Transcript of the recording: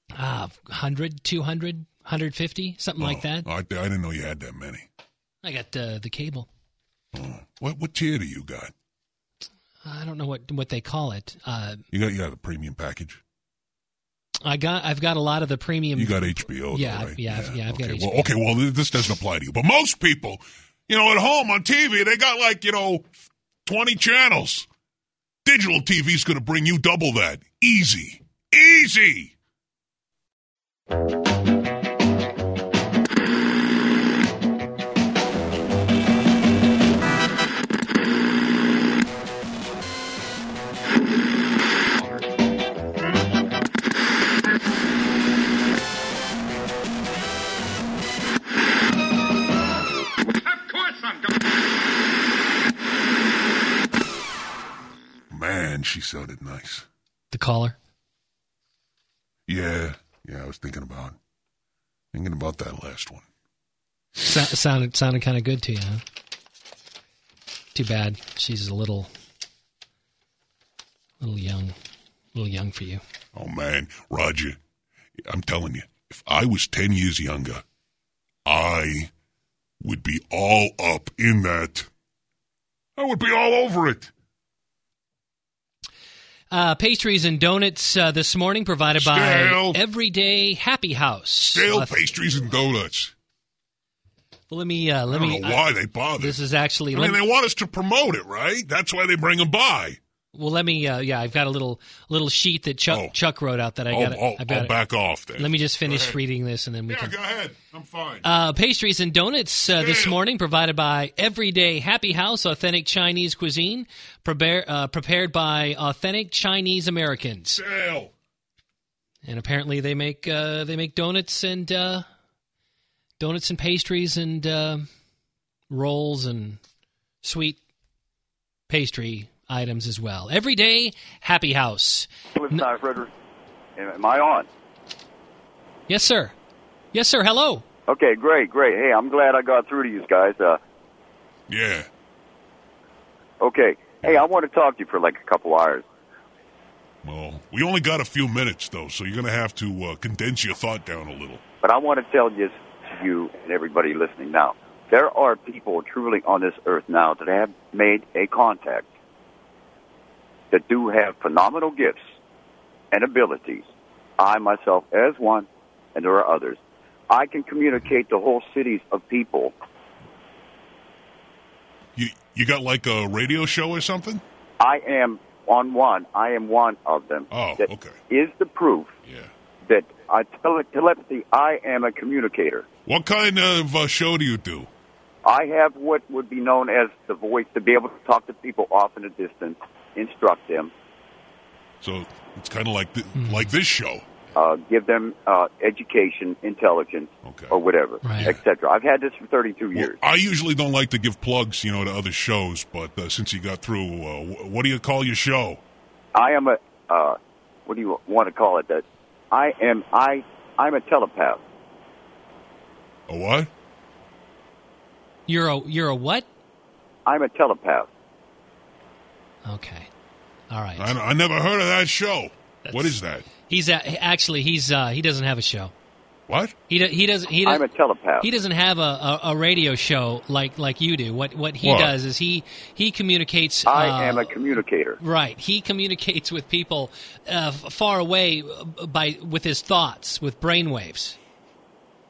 uh, 100, 200, 150, something like Oh, that. I, I didn't know you had that many. Oh, I got uh, the cable. What what tier do you got? I don't know what what they call it. Uh, You got you got the premium package. I got I've got a lot of the premium. You got Yeah, HBO. though, I've- right? yeah, I've- yeah, I've okay. got well, HBO. okay. Well, th- this doesn't apply to you, but most people, you know, at home on TV, they got like you know, twenty channels. Digital TV's going to bring you double that. Easy, easy. Of course I'm going. Man, she sounded nice. the caller. Yeah, yeah. I was thinking about thinking about that last one. So, sounded sounded kind of good to you. Huh? Too bad she's a little little young, a little young for you. Oh man, Roger, I'm telling you, if I was 10 years younger, I would be all up in that. I would be all over it. Uh, pastries and donuts uh, this morning provided Stale. by Everyday Happy House. Stale Uh, pastries and donuts. well, let me uh, I let don't me. know I- why they bother. this is actually. I let mean, me- they want us to promote it, right? That's why they bring them by. well, let me. Uh, yeah, I've got a little little sheet that Chuck Oh. Chuck wrote out that I I'll, got. I'll, I've I'll got. it. back off then. Let me just Go finish ahead. reading this, and then we Yeah, can. go ahead. I'm fine. Uh, pastries and donuts uh, this Stale. morning provided by Everyday Happy House, authentic Chinese cuisine, prepare, uh, prepared by authentic Chinese Americans. Stale. And apparently, they make uh, they make donuts and uh, donuts and pastries and uh, rolls and sweet pastry items as well. Everyday Happy House. Cliffside, Frederick. Am am I on? Yes, sir. Yes, sir. Hello. Okay, great, great. Hey, I'm glad I got through to you guys. Uh, Yeah. okay. Hey, I want to talk to you for like a couple hours. Well, we only got a few minutes, though, so you're going to have to uh, condense your thought down a little. But I want to tell this to you and everybody listening now. There are people truly on this earth now that have made a contact that do have phenomenal gifts and abilities. I myself as one, and there are others. I can communicate to whole cities of people. You you got like a radio show or something? I am on one. I am one of them. Oh, that okay. Is the proof Yeah. that I tele- telepathy, I am a communicator. What kind of uh, show do you do? I have what would be known as the voice to be able to talk to people off in the distance, instruct them, So it's kind of like th- like this show. uh, give them uh, education, intelligence, Okay. or whatever, Right. etc. I've had this for 32 Well, years. I usually don't like to give plugs, you know, to other shows, but uh, since you got through, uh, wh- what do you call your show? I am a, uh, what do you want to call it? That I am I I'm a telepath. A what? You're a you're a what? I'm a telepath. Okay. All right. I, I never heard of that show. What is that? He's a, actually he's uh, he doesn't have a show. What? He do, he doesn't he I'm a doesn't telepath. he doesn't have a, a, a radio show like like you do. What what he What? does is he he communicates. I uh, am a communicator. Right, he communicates with people uh, f- far away uh, by with his thoughts, with brainwaves.